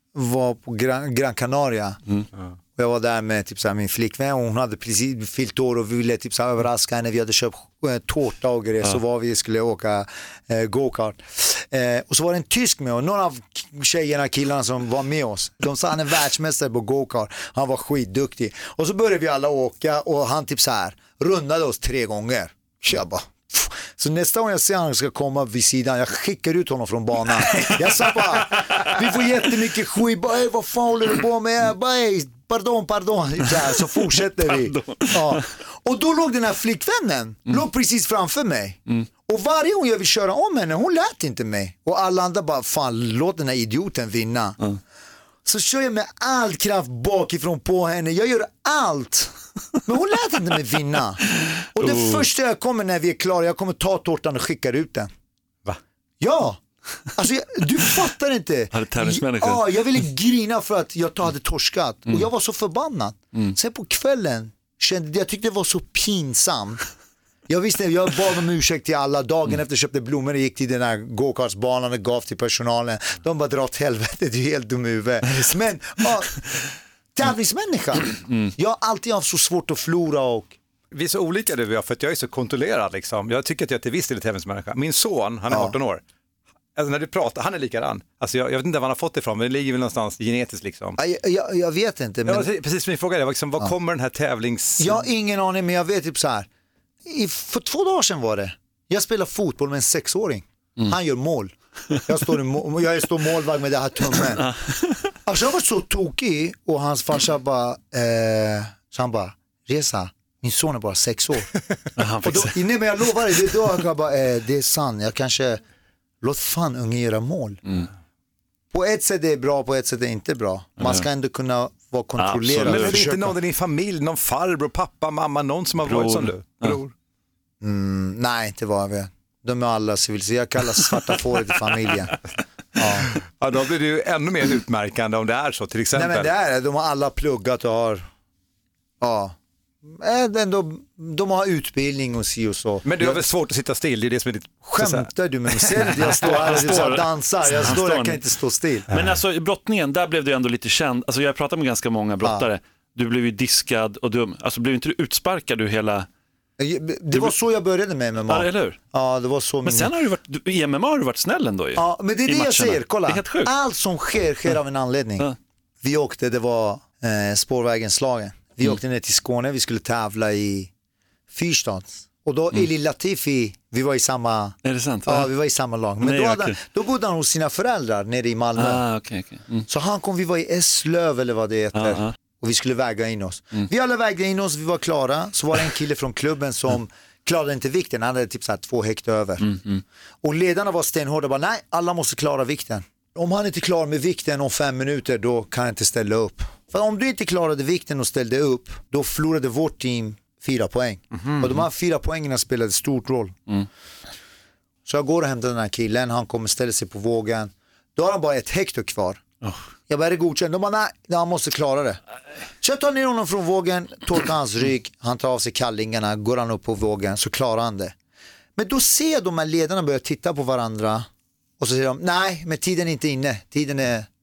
var på Gran, Gran Canaria. Och jag var där med typ, så här, min flickvän och hon hade precis fyllt år och vi ville typ, så överraska henne. Vi hade köpt eh, tårta och grejer så var vi skulle åka eh, go-kart. Eh, och så var det en tysk med och några av tjejerna, killarna som var med oss. De sa han är världsmästare på go-kart. Han var skitduktig. Och så började vi alla åka och han typ så här rundade oss tre gånger. Så jag bara "Pff." så nästa gång jag ser honom ska komma vid sidan, jag skickar ut honom från banan. Jag sa bara, vi får jättemycket skit, bara, "Ey, vad fan håller du på med? Jag bara, "Ey, pardon, pardon. Så, här, så fortsätter vi. Ja. Och då låg den här flickvännen, låg precis framför mig. Och varje gång jag vill köra om henne, hon lät inte mig. Och alla andra bara, fan låt den här idioten vinna. Så kör jag med all kraft bakifrån på henne, jag gör allt. Men hon lät inte mig vinna. Och det första jag kommer när vi är klara, jag kommer ta tårtan och skickar ut den. Va? Ja, alltså jag, du fattar inte. Tävlingsmänniska. Ja, jag ville grina för att jag hade torskat och jag var så förbannad. Sen på kvällen kände jag tyckte det var så pinsamt. Jag visste, jag bad om ursäkt till alla. Dagen efter köpte blommor och gick till den här go-kartsbanan och gav till personalen. De bara dra åt helvete, du är helt dum i huvudet. Men ja, tävlingsmänniska. Jag har alltid haft så svårt att förlora och Vi är så olika du och jag, för att jag är så kontrollerad liksom. Jag tycker att jag till viss del är tävlingsmänniska. Min son, han är 18 år. Alltså när du pratar, han är likadan. Alltså jag, jag vet inte var han har fått det ifrån, men det ligger väl någonstans genetiskt liksom. jag, jag, jag vet inte. Men... Ja, precis min fråga är, liksom, var kommer den här tävlings... Jag har ingen aning, men jag vet typ så här. I, för två dagar sedan var det. Jag spelar fotboll med en sexåring. Han gör mål. Jag står, i jag står målvakt med det här tummen. Alltså jag var så tokig och hans farsa bara, eh, så han bara, Resa, min son är bara sex år. Och då, nej men jag lovar dig, det är då jag bara, eh, det är sant, jag kanske, låt fan ungen göra mål. På ett sätt är det bra, på ett sätt är det inte bra. Man ska ändå kunna vara kontrollerad. Absolut. Men är det inte någon i din familj, någon farbror, pappa, mamma, någon som har Bror. varit som du? Bror. Nej, inte vad jag vet. De är alla civiliserade. Jag kallar svarta fåret i familjen. Ja. Ja, då blir det ju ännu mer utmärkande om det är så till Nej exempel. men det är det. De har alla pluggat och har, ja, är ändå, de har utbildning och si och så. Men du har väl svårt att sitta still, det är det som är ditt... Skämtar du med mig? Ser du? Jag står här och dansar, jag står, jag kan inte stå still. Men alltså i brottningen, där blev du ändå lite känd. Alltså jag har pratat med ganska många brottare. Du blev ju diskad och dum. Alltså blev inte du utsparkad ur hela... Det var så jag började med Ja, MMA. eller hur? Ja, det var så. Men sen har du varit, du- i MMA har du varit snäll ändå ju. Ja, men det är det jag säger, kolla. Allt som sker, sker av en anledning. Ja. Vi åkte, det var eh, spårvägenslagen. Vi Mm. åkte ner till Skåne, vi skulle tävla i Fyrstad. Och då Mm. Eli Latifi, vi var i samma, Är det sant? ja, vi var i samma lag. Men Nej, då, vad hade, kul. då bodde han hos sina föräldrar nere i Malmö. Ah, okej, okej. Mm. Så han kom, vi var i Eslöv eller vad det heter. Ja, ja. Och vi skulle väga in oss. Mm. Vi alla vägde in oss, vi var klara. Så var det en kille från klubben som klarade inte vikten, han hade typ så här två hektar över. Mm, Och ledarna var stenhårda, bara nej, alla måste klara vikten. Om han inte klarar med vikten om fem minuter, då kan jag inte ställa upp. För om du inte klarade vikten och ställde upp, då förlorade vårt team fyra poäng. Och de här fyra poängen spelade stort roll. Så jag går och hämtar den här killen, han kommer ställa sig på vågen. Då har han bara ett hektar kvar. Jag bara, är det godkänt? De bara, nej, han måste klara det. Så jag tar ner honom från vågen, torkar hans rygg, han tar av sig kallingarna, går han upp på vågen så klarar han det. Men då ser jag de här ledarna börja titta på varandra och så säger de, nej, men tiden är inte inne, tiden är